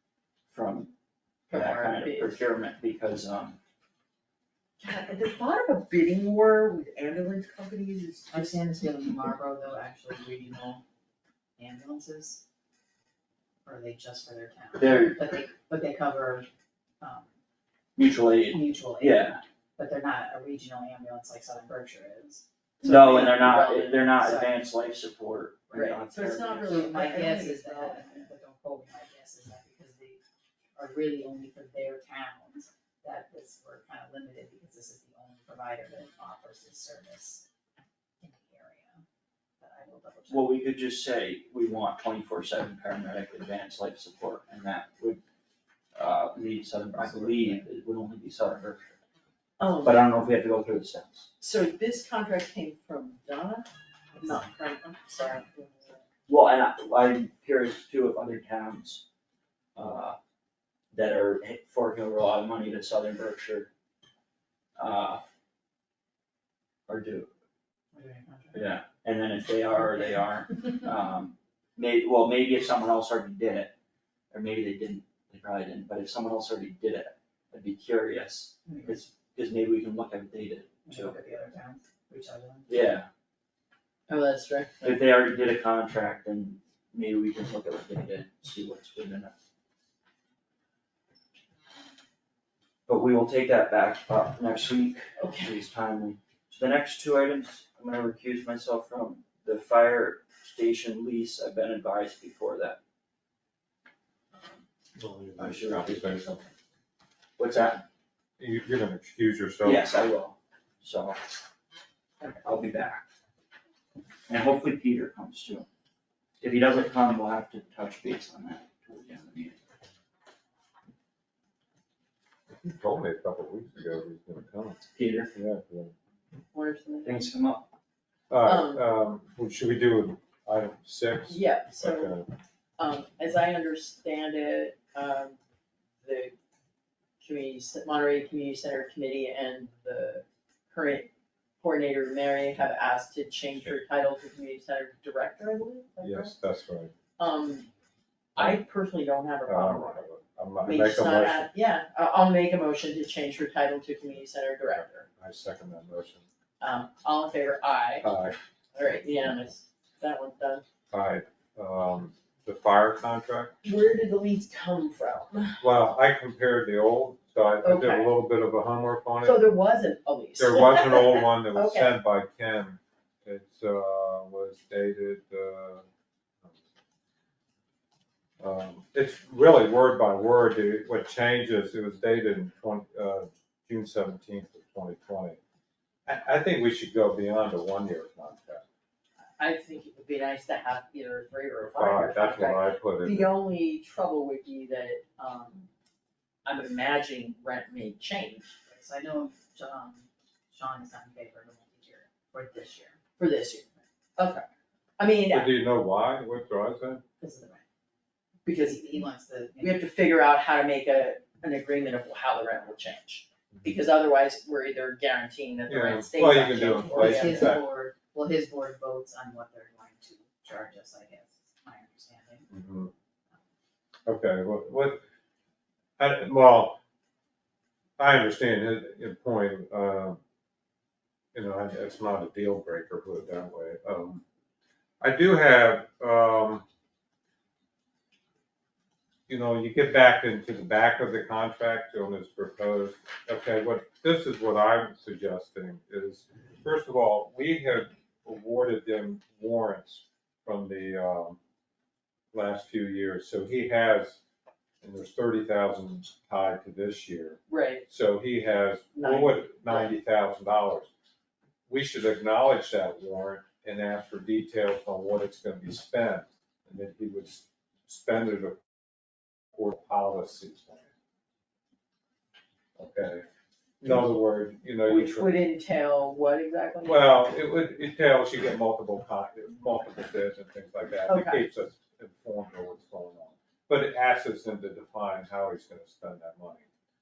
from From that kind of RFPs. procurement, because, um, God, the thought of a bidding war with ambulance companies is I just, understand it's gonna be Marlboro though, actually regional ambulances. Or are they just for their town? they're But they, but they cover, um, mutual aid. mutual aid. Yeah. But they're not a regional ambulance like Southern Berkshire is. No, and they're not, they're not So- advanced life support. they're Right, not so it's not therapists. really- So my I- I guess think is it's that, relevant. but don't quote me, my guess is that because they are really only for their towns, that this, we're kind of limited because this is the only provider that offers this service in the area. But I will double check. Well, we could just say, we want twenty-four seven paramedic advanced life support, and that would, uh, meet Southern, I believe, it would only be Southern Berkshire. um, But I don't know if we have to go through the steps. so this contract came from Donna, not Franklin, sorry. Well, and I, I'm curious too if other towns, uh, that are forking over a lot of money to Southern Berkshire, uh, are due, yeah, and then if they are, or they aren't, um, may, well, maybe if someone else already did it, or maybe they didn't, they probably didn't, but if someone else already did it, I'd be curious, because, because maybe we can look at what they did Maybe Mm-hmm. too. look at the other towns, reach out to them. Yeah, Oh, that's right. if they already did a contract, then maybe we can look at what they did, see what's within it. But we will take that back up next week, Okay. it's timely. The next two items, I'm gonna recuse myself from the fire station lease, I've been advised before that. I should probably Um, What's that? You- You're gonna excuse yourself. Yes, I will, so I'll be back. And hopefully Peter comes too. If he doesn't come, we'll have to touch base on that toward the end of the meeting. He told me a couple of weeks ago he was gonna come. Peter, Yeah, yeah. Where's the- things come up. All right, um, what should we do with item six? Yeah, so. Okay. Um, as I understand it, um, the community, C- Monterey Community Center Committee and the current coordinator, Mary, have asked to change her title to Community Center Director, I believe. is that correct? Yes, that's right. Um, I personally don't have a Uh, problem with it. I'm I not, mean, make it's a not motion. at- Yeah, I- I'll make a motion to change her title to Community Center Director. I second that motion. Um, all in favor, aye. Aye, All right, unanimous. That one's done. aye. Um, the fire contract, Where did the leads come from? well, I compared the old, so I I did a Okay. little bit of a homework on it. So there wasn't a lease. There was an old one that was Okay. sent by Ken. It, uh, was dated, uh, um, it's really word by word, it- what changes, it was dated in twenty, uh, June seventeenth of twenty twenty. I, I think we should go beyond a one-year contract. I think it would be nice to have either three or Five, five. that's what I put in. The only trouble would be that, um, I'm imagining rent may change So I know, um, Sean is not in favor of the multi-year for this year, for this year. Okay, I mean, But do you know why? What drives that? because of the rent. because He he wants the. we have to figure out how to make a, an agreement of how the rent will change. Because otherwise, we're either guaranteeing that the Yeah, rent stays well, you can unchanged. do or the inflation. other. His Yeah. board, well, his board votes on what they're going to charge us, I guess, is my understanding. Mhm. Okay, what, what, I, well, I understand his, his point, um, you know, I- it's not a deal breaker, put it that way. Um, I do have, um, you know, you get back into the back of the contract on this proposed, okay, what, this is what I'm suggesting is, first of all, we had awarded them warrants from the, um, last few years, so he has, and there's thirty thousand tied to this year. Right, So he has, well, what, ninety thousand dollars. We should acknowledge that warrant and ask for details on what it's gonna be spent, and then he would s- spend it according to policy. Okay, in other words, you know, you which tr- would entail what exactly? well, it would, it tells you get multiple con, multiple bids and things like that, it Okay. keeps us informed of what's going on. But it asks him to define how he's gonna spend that money.